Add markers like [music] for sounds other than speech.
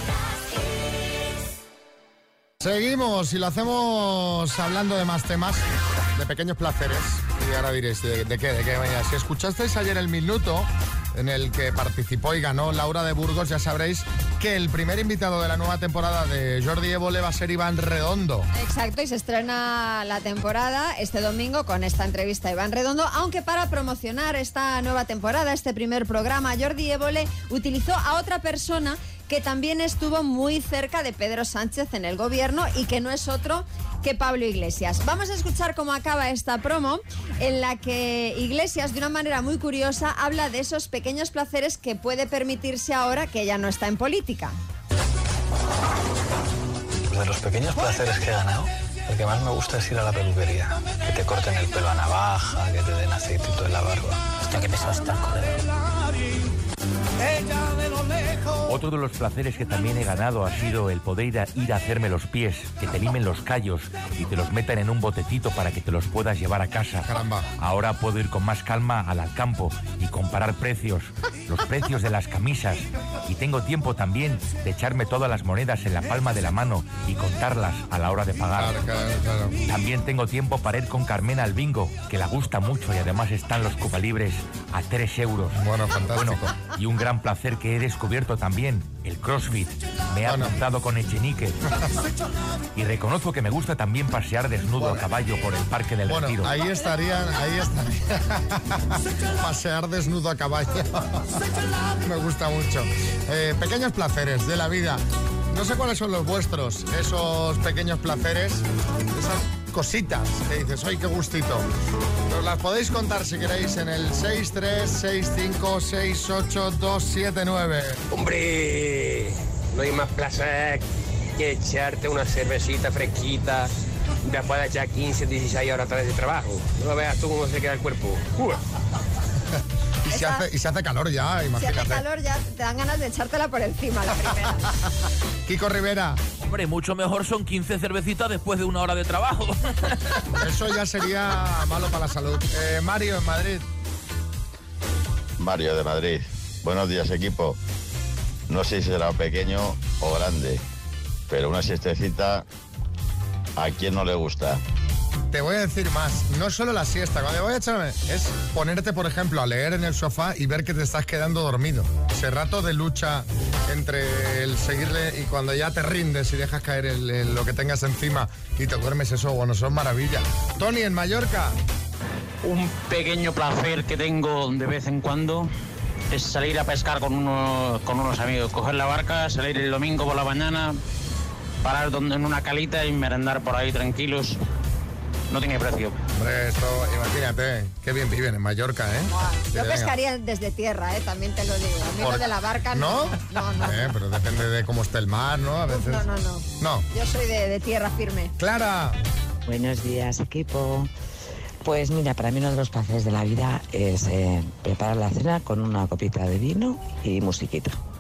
Seguimos y lo hacemos hablando de más temas, de pequeños placeres. Y ahora diréis, ¿de, de qué? ¿De qué? Venga, si escuchasteis ayer el minuto en el que participó y ganó Laura de Burgos, ya sabréis que el primer invitado de la nueva temporada de Jordi Évole va a ser Iván Redondo. Exacto, y se estrena la temporada este domingo con esta entrevista a Iván Redondo, aunque para promocionar esta nueva temporada, este primer programa, Jordi Évole utilizó a otra persona que también estuvo muy cerca de Pedro Sánchez en el gobierno y que no es otro que Pablo Iglesias. Vamos a escuchar cómo acaba esta promo en la que Iglesias de una manera muy curiosa habla de esos pequeños placeres que puede permitirse ahora que ya no está en política. Pues de los pequeños placeres que he ganado, el que más me gusta es ir a la peluquería. Que te corten el pelo a navaja, que te den aceitito en la barba. Hostia, qué pesado está, Otro de los placeres que también he ganado ha sido el poder ir a, ir a hacerme los pies, que te limen los callos y te los metan en un botecito para que te los puedas llevar a casa. Caramba. Ahora puedo ir con más calma al campo y comparar precios, los precios de las camisas. Y tengo tiempo también de echarme todas las monedas en la palma de la mano y contarlas a la hora de pagar. También tengo tiempo para ir con Carmena al bingo, que la gusta mucho y además están los Cuba Libres a 3 euros. Bueno, fantástico. y un gran placer que he descubierto también, el CrossFit. Me he apuntado con [laughs] Echenique. y reconozco que me gusta también pasear desnudo a caballo por el Parque del Bueno, Retiro. ahí estarían, ahí estarían. [laughs] Pasear desnudo a caballo. [laughs] Me gusta mucho. Eh, pequeños placeres de la vida. No sé cuáles son los vuestros, esos pequeños placeres, esas cositas que dices, ¡ay, qué gustito! Nos las podéis contar si queréis en el 636568279. Hombre, no hay más placer que echarte una cervecita fresquita después de echar 15, 16 horas atrás de trabajo. No veas tú cómo se queda el cuerpo. ¡Uah! [laughs] Y se, hace, y se hace calor ya, Si hace imagínate. calor ya te dan ganas de echártela por encima la primera. Kiko Rivera. Hombre, mucho mejor son 15 cervecitas después de una hora de trabajo. Eso ya sería malo para la salud. Eh, Mario en Madrid. Mario de Madrid. Buenos días, equipo. No sé si será pequeño o grande, pero una siestecita, ¿a quién no le gusta? Te voy a decir más, no es solo la siesta, cuando voy a echarme, es ponerte, por ejemplo, a leer en el sofá y ver que te estás quedando dormido. Ese rato de lucha entre el seguirle y cuando ya te rindes y dejas caer el- el- lo que tengas encima y te duermes, eso, bueno, son maravillas. Tony en Mallorca. Un pequeño placer que tengo de vez en cuando es salir a pescar con unos, con unos amigos, coger la barca, salir el domingo por la mañana, parar donde, en una calita y merendar por ahí tranquilos. No tiene precio. Hombre, esto, imagínate, qué bien viven en Mallorca, ¿eh? Sí, Yo venga. pescaría desde tierra, ¿eh? también te lo digo. A mí lo Por- de la barca ¿No? no. No, no. Eh, pero depende de cómo esté el mar, ¿no? A veces... No, no, no. No. Yo soy de, de tierra firme. Clara. Buenos días, equipo. Pues mira, para mí uno de los placeres de la vida es eh, preparar la cena con una copita de vino y musiquita.